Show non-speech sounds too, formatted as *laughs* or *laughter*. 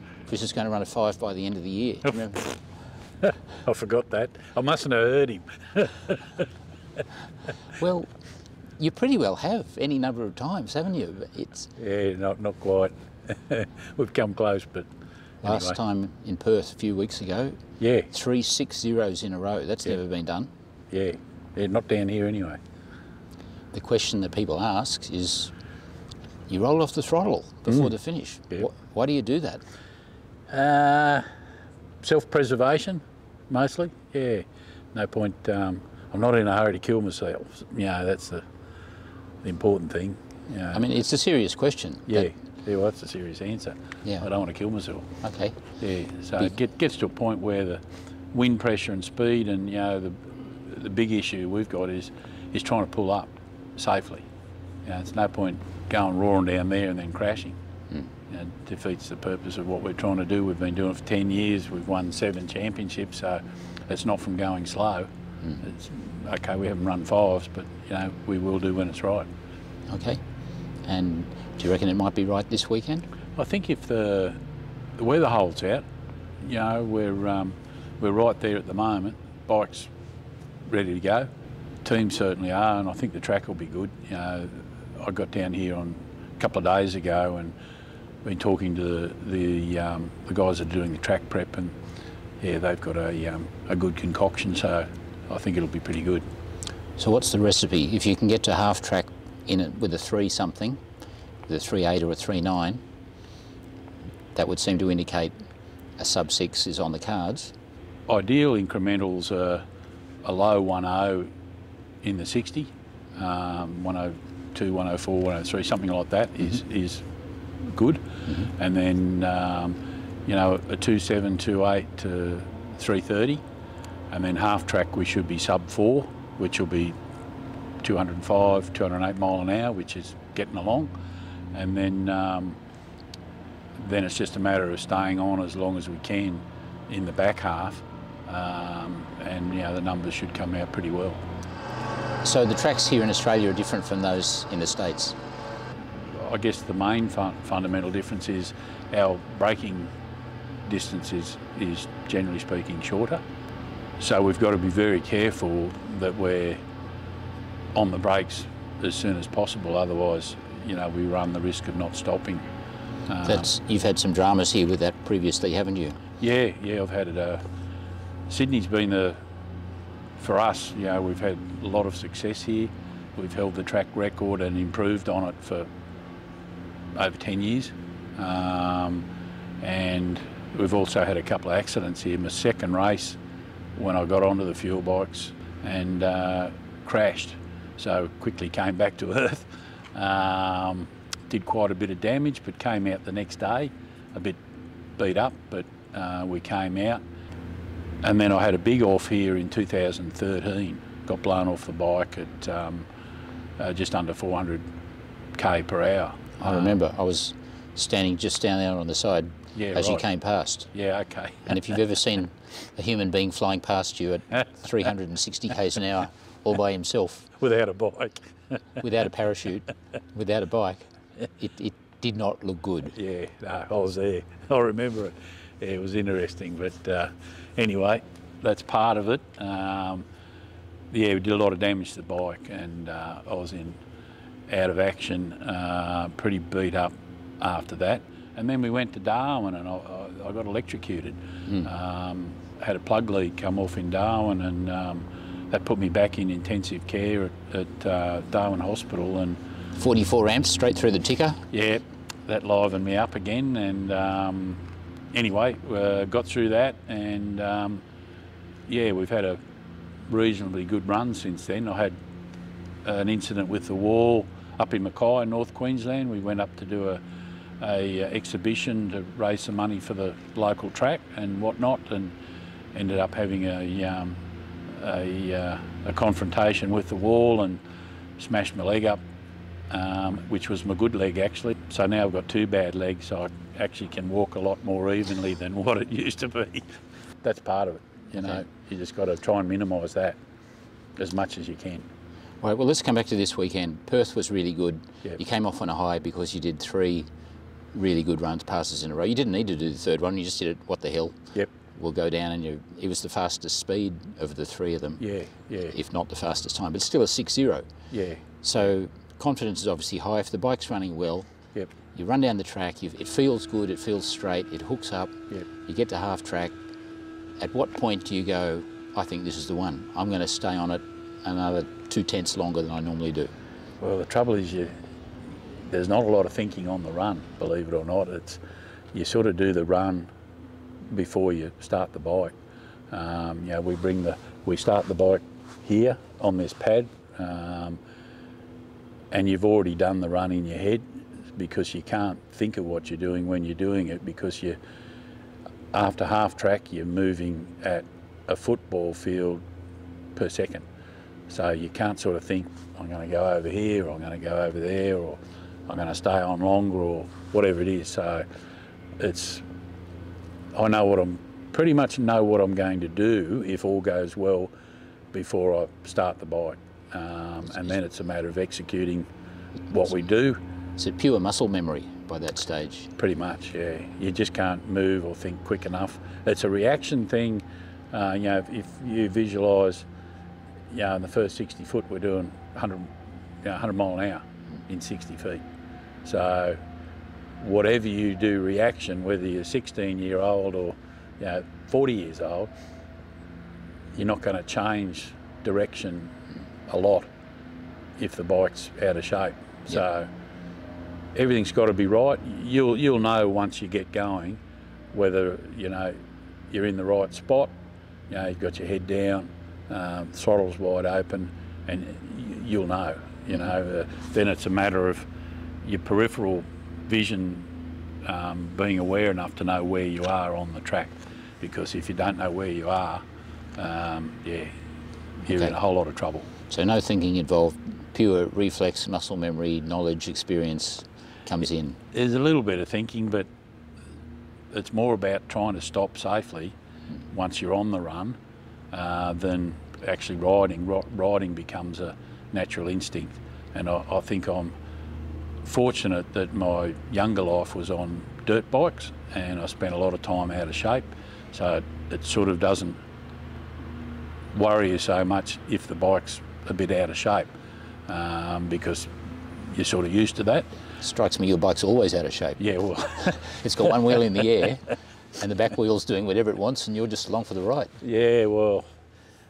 Chris is going to run a five by the end of the year. Do you remember? *laughs* I forgot that. I mustn't have heard him. *laughs* well, you pretty well have any number of times, haven't you? It's Yeah, not not quite. *laughs* We've come close, but last anyway. time in Perth a few weeks ago, Yeah, three six zeros in a row. That's Yeah. never been done. yeah, yeah. Not down here anyway. The question that people ask is, you roll off the throttle before the finish. Yeah. Wh- Why do you do that? Uh, self-preservation, mostly. Yeah, no point. Um, I'm not in a hurry to kill myself. You know, that's the, the important thing. You know. I mean, it's a serious question. yeah, yeah. Well, that's a serious answer. Yeah. I don't want to kill myself. okay. Yeah, so Be- it get, gets to a point where the wind pressure and speed, and you know, the the big issue we've got is is trying to pull up safely. You know, it's no point going roaring down there and then crashing. Hmm. You know, it defeats the purpose of what we're trying to do. We've been doing it for 10 years. We've won seven championships, so it's not from going slow. Hmm. It's, okay, we haven't run fives, but you know, we will do when it's right. Okay. And do you reckon it might be right this weekend? I think if the, the weather holds out, you know, we're um, we're right there at the moment. Bikes ready to go. Teams certainly are, and I think the track will be good. You know, I got down here on a couple of days ago and been talking to the the, um, the guys that are doing the track prep, and yeah, they've got a um, a good concoction. So I think it'll be pretty good. So what's the recipe? If you can get to half track in it with a three something, with a three eight or a three nine, that would seem to indicate a sub six is on the cards. ideal incrementals are a low 10 in the 60, um, 102, 104, 103, something like that is is good. And then, um, you know, a 27, 28 to 330. And then half track, we should be sub 4, which will be 205, 208 mile an hour, which is getting along. And then, um, then it's just a matter of staying on as long as we can in the back half, um, and you know the numbers should come out pretty well. So the tracks here in Australia are different from those in the States. I guess the main fun- fundamental difference is our braking distance is, is generally speaking shorter. So we've got to be very careful that we're on the brakes as soon as possible. Otherwise, you know, we run the risk of not stopping. Um, That's you've had some dramas here with that previously, haven't you? Yeah, yeah, I've had it. Uh, Sydney's been the, for us, you know, we've had a lot of success here. We've held the track record and improved on it for over 10 years. Um, and we've also had a couple of accidents here. My second race, when I got onto the fuel bikes and uh, crashed, so quickly came back to *laughs* earth. Um, did quite a bit of damage, but came out the next day, a bit beat up, but uh, we came out. And then I had a big off here in 2013. Got blown off the bike at um, uh, just under 400 k per hour. I remember I was standing just down there on the side Yeah, as you came past. Yeah, okay. And if you've ever seen a human being flying past you at *laughs* 360 k's an hour all by himself *laughs* Without a bike. *laughs* without a parachute, without a bike, it, it did not look good. Yeah, no, I was there. I remember it. Yeah, it was interesting. But uh, anyway, that's part of it. Um, yeah, we did a lot of damage to the bike, and uh, I was in out of action, uh, pretty beat up after that. And then we went to Darwin, and I, I, got electrocuted. Um, had a plug lead come off in Darwin, and um, that put me back in intensive care at, at uh, Darwin Hospital, and 44 amps straight through the ticker. yeah, that livened me up again. And um, anyway, uh, got through that, and um, yeah, we've had a reasonably good run since then. I had an incident with the wall up in Mackay, North Queensland. We went up to do a, a uh, exhibition to raise some money for the local track and whatnot, and ended up having a um, a, uh, a confrontation with the wall and smashed my leg up um, which was my good leg actually. So now I've got two bad legs, so I actually can walk a lot more evenly than *laughs* what it used to be. That's part of it, you know. Okay. You just got to try and minimise that as much as you can. All right, well, let's come back to this weekend. Perth was really good. Yep. You came off on a high because you did three really good runs, passes in a row. You didn't need to do the third one. You just did it, what the hell, Yep. we'll go down and you, it was the fastest speed of the three of them, Yeah. Yeah. if not the fastest time, but still a 6-0. Yeah. So confidence is obviously high. If the bike's running well, Yep. You run down the track, you it feels good, it feels straight, it hooks up, Yep. you get to half track. At what point do you go, I think this is the one, I'm going to stay on it another two tenths longer than I normally do? Well, the trouble is you. There's not a lot of thinking on the run, believe it or not. It's you sort of do the run before you start the bike. Um, you know, we bring the we start the bike here on this pad, um, and you've already done the run in your head because you can't think of what you're doing when you're doing it because you after half track you're moving at a football field per second. So you can't sort of think, I'm going to go over here, or I'm going to go over there, or I'm going to stay on longer, or whatever it is. So it's, I know what I'm, pretty much know what I'm going to do if all goes well before I start the bike. Um, and then it's a matter of executing what we do, It pure muscle memory by that stage? pretty much, yeah. You just can't move or think quick enough. It's a reaction thing. Uh, you know, if, if you visualise, you know, in the first 60 foot, we're doing 100, you know, 100 mile an hour in 60 feet. So, whatever you do reaction, whether you're 16 year old or, you know, 40 years old, you're not going to change direction a lot if the bike's out of shape. So, everything's got to be right. You'll you'll know once you get going whether you know you're in the right spot. You know you've got your head down, um, throttle's wide open, and you'll know. You know uh, then it's a matter of your peripheral vision um, being aware enough to know where you are on the track, because if you don't know where you are, um, yeah, you're Okay. in a whole lot of trouble. So no thinking involved, pure reflex, muscle memory, knowledge, experience comes in. There's a little bit of thinking, but it's more about trying to stop safely once you're on the run uh, than actually riding. Ri- Riding becomes a natural instinct, and I, I think I'm fortunate that my younger life was on dirt bikes, and I spent a lot of time out of shape, so it, it sort of doesn't worry you so much if the bike's a bit out of shape um, because you're sort of used to that. Strikes me your bike's always out of shape. Yeah, well. *laughs* It's got one wheel in the air and the back wheel's doing whatever it wants and you're just along for the ride. Yeah, well,